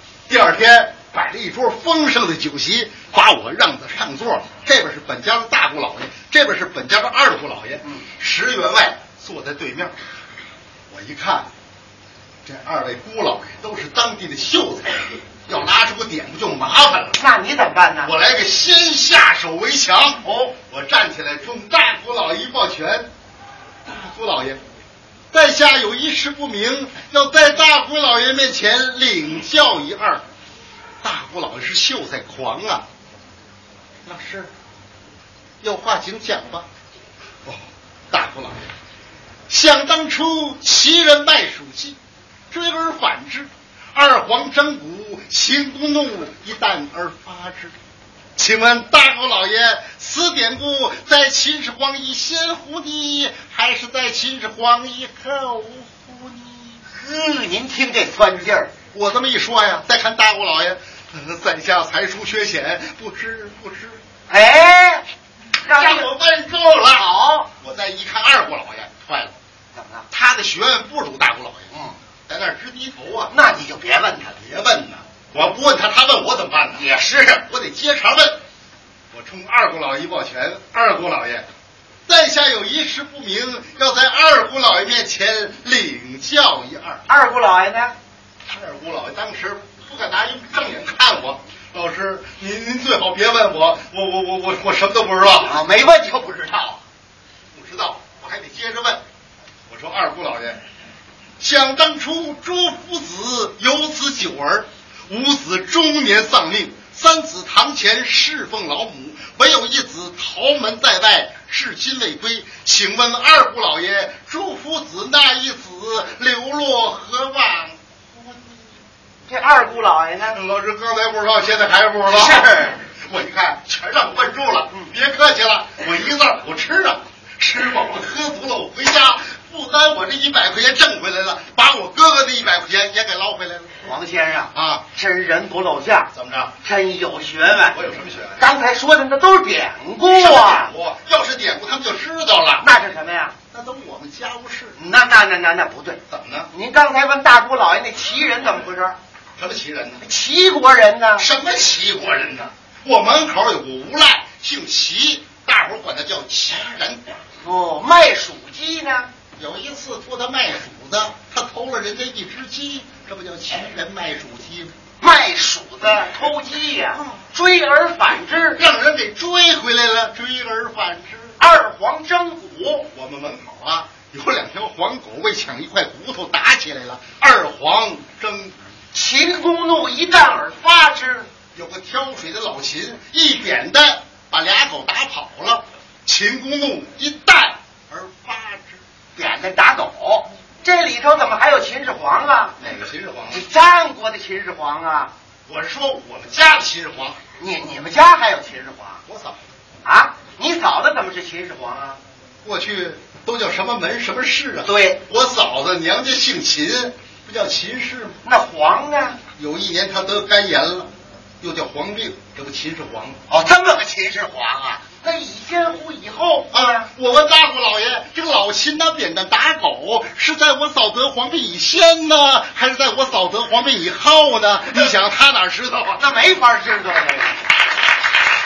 第二天摆了一桌丰盛的酒席，把我让到上座。这边是本家的大姑老爷，这边是本家的二姑老爷，嗯石员外坐在对面。我一看，这二位姑老爷都是当地的秀才，要拉出个典故就麻烦了。那你怎么办呢？我来个先下手为强。哦，我站起来冲大姑老爷一抱拳，大姑老爷，在下有一事不明，要在大姑老爷面前领教一二。大不老是秀才狂啊！老师，有话请讲吧。哦，大不老，想当初齐人卖蜀计，追而反之，二黄争骨，行不怒，一旦而发之。请问大姑老爷，此典故在秦始皇以先乎呢，还是在秦始皇以后乎呢？呵，您听这酸劲儿，我这么一说呀，再看大姑老爷，呃在下才疏学浅，不知不知，哎，让让这我个问够了。好，我再一看二姑老爷，坏了，怎么了？他的学问不如大姑老爷，嗯，在那儿直低头啊。那你就别问他了。别问呐，我不问他，他问我怎么办呢？也是，啊我得接茬问。我冲二姑老爷一抱拳，二姑老爷，在下有一事不明，要在二姑老爷面前领教一二。二姑老爷呢？二姑老爷当时不敢拿一正眼看我，老师，您您最好别问我，我我我我我什么都不知道，啊，没问就不知道。不知道，我还得接着问。我说二姑老爷，想当初朱夫子有子九儿，五子中年丧命，三子堂前侍奉老母，唯有一子逃门在外，至今未归。请问二姑老爷，朱夫子那一子流落何往？这二姑老爷呢？老师刚才不知道，现在还不知道。是， 嗯我一看全让我问住了。别客气了，我一个字儿我吃了，吃饱了喝足了，我回家不单我这一百块钱挣回来了，把我哥哥的一百块钱也给捞回来了。王先生，啊，真人不露相，怎么着？真有学问。我有什么学问刚才说的那都是典故上啊典，故，要是典故他们就知道了。那是什么呀？那都我们家务事，那那那那那不对。怎么呢？您刚才问大姑老爷那齐人怎么回事？什么奇人呢？齐国人呢？什么齐国人呢？我门口有个无赖，姓齐，大伙儿管他叫齐人。不哦卖蜀鸡呢？有一次托他卖鼠子，他偷了人家一只鸡，这不叫齐人卖鼠鸡吗？卖鼠子偷鸡呀、追而反之，让人给追回来了，追而反之。二黄争骨。我们门口啊，有两条黄狗为抢一块骨头打起来了，二黄争。秦公怒，一战而发之。有个挑水的老秦一扁担把俩狗打跑了，秦公怒一旦而发之。扁担打狗，这里头怎么还有秦始皇啊？哪个秦始皇？你战国的秦始皇啊？我是说我们家的秦始皇。你你们家还有秦始皇我嫂子啊？你嫂子怎么是秦始皇啊？过去都叫什么门什么氏啊？对，我嫂子娘家姓秦，不叫秦氏吗？那皇呢？有一年她得肝炎了，又叫黄病，这不秦始皇吗？哦，这么个秦始皇啊？那以先乎以后啊！我问大夫老爷，这个老秦拿扁担打狗，是在我嫂得黄病以先呢，还是在我嫂得黄病以后呢？你想他哪知道啊？那没法知道这个。